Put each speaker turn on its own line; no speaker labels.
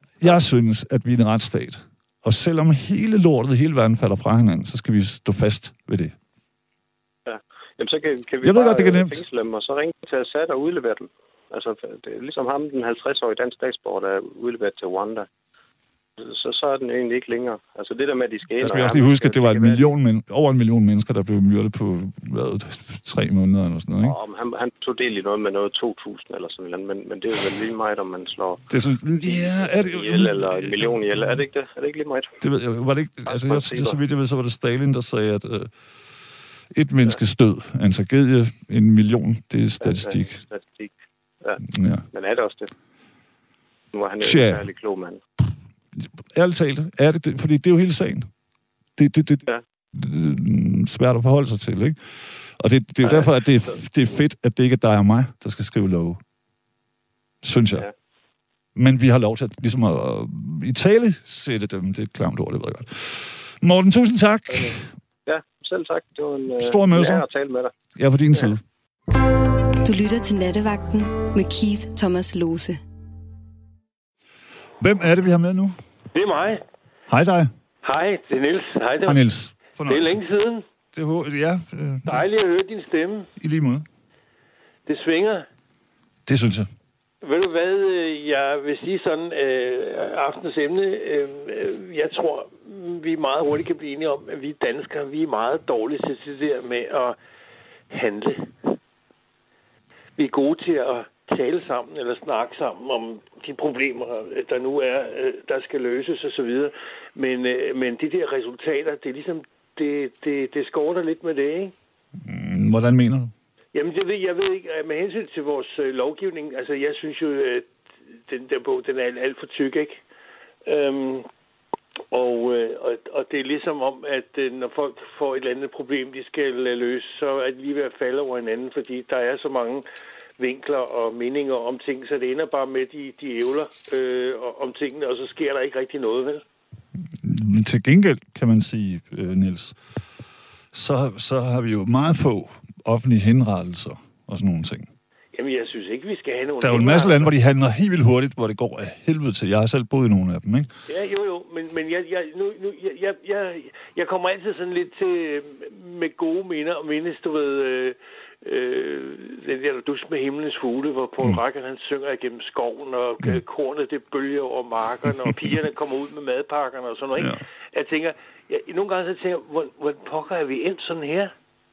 jeg synes, at vi er en retsstat. Og selvom hele lortet i hele verden falder fra hinanden, så skal vi stå fast ved det.
Jamen, så kan, kan vi
Jeg ved
bare
godt, det kan
øh,
nemt.
fængsle dem, og så ringe til Assad og udlevere dem. Altså, det er ligesom ham, den 50-årige dansk statsborger, der er udleveret til Rwanda. Så, så er den egentlig ikke længere. Altså, det der med, at de skal ind...
Der skal
og
vi også lige huske, at det var en million, men, over en million mennesker, der blev myrdet på hvad, tre måneder eller sådan noget. Ikke?
Om han, han tog del i noget med noget 2.000 eller sådan noget, men, men det er jo vel lige meget, om man slår
Det synes, ja, er det,
ihjel eller en million ihjel. Er det ikke det? Er det ikke lige meget?
Det ved jeg, var det ikke, altså, jeg, så vidt jeg ved, så var det Stalin, der sagde, at øh, et menneskes død er en tragedie, en million, det er statistik.
Statistik.
Ja.
Men er det også det? Nu er han jo en særlig klog mand.
Ærligt talt, er det det? Fordi det er jo hele sagen. Det, det, det,
Ja.
det er svært at forholde sig til, ikke? Og det, det er jo
Ja,
derfor, at det er, det er fedt, at det ikke er dig og mig, der skal skrive love. Synes jeg.
Ja.
Men vi har lov til at, ligesom at, at i tale sætte dem. Det er et klamt ord, det ved jeg godt. Morten, tusind tak.
Ja, selv tak. Det var en øh,
Stor møsse.
ære at tale med dig.
Jeg er på din side.
Du lytter til Nattevagten med Keith Thomas Lose.
Hvem er det, vi har med nu?
Det er mig.
Hej dig.
Hej, det er Niels. Hej, det,
Hej Niels.
det er længe siden.
Det er ja, øh,
Dejligt at høre din stemme.
i lige måde.
Det svinger.
Det synes jeg.
Ved du hvad, øh, jeg vil sige sådan, øh, aftens emne, øh, jeg tror, vi meget hurtigt kan blive enige om, at vi danskere, vi er meget dårlige til det der med at handle. Vi er gode til at tale sammen eller snakke sammen om de problemer, der nu er, øh, der skal løses osv. Men, øh, men de der resultater, det er ligesom, det, det, det skorter lidt med det, ikke?
Mm, Hvordan mener du?
Jamen, det ved, jeg ved ikke, øh, med hensyn til vores øh, lovgivning, altså jeg synes jo, at den der bog, den er alt, alt for tyk, ikke? Øhm, og, øh, og, og det er ligesom om, at øh, når folk får et eller andet problem, de skal øh, løse, så er de lige ved at falde over hinanden, fordi der er så mange vinkler og meninger om ting, så det ender bare med, at de, de ævler øh, om tingene, og så sker der ikke rigtig noget, vel?
Men til gengæld kan man sige, øh, Niels, så, så har vi jo meget få offentlige henrettelser og sådan nogle ting.
Jamen, jeg synes ikke, vi skal have nogen...
Der er jo en masse lande, hvor de handler helt vildt hurtigt, hvor det går af helvede til. Jeg har selv boet i nogle af dem, ikke?
Ja, jo, jo, men, men jeg, jeg, nu, nu, jeg, jeg, jeg, kommer altid sådan lidt til øh, med gode minder og mindes, du ved, øh, øh, den der dus med himlens fugle, hvor Paul mm. Racker, han synger igennem skoven, og mm. kornet det bølger over markerne, og pigerne kommer ud med madpakkerne og sådan noget, ikke?
Ja.
Jeg tænker, jeg, nogle gange så tænker jeg, hvor, hvor pokker er vi endt sådan her?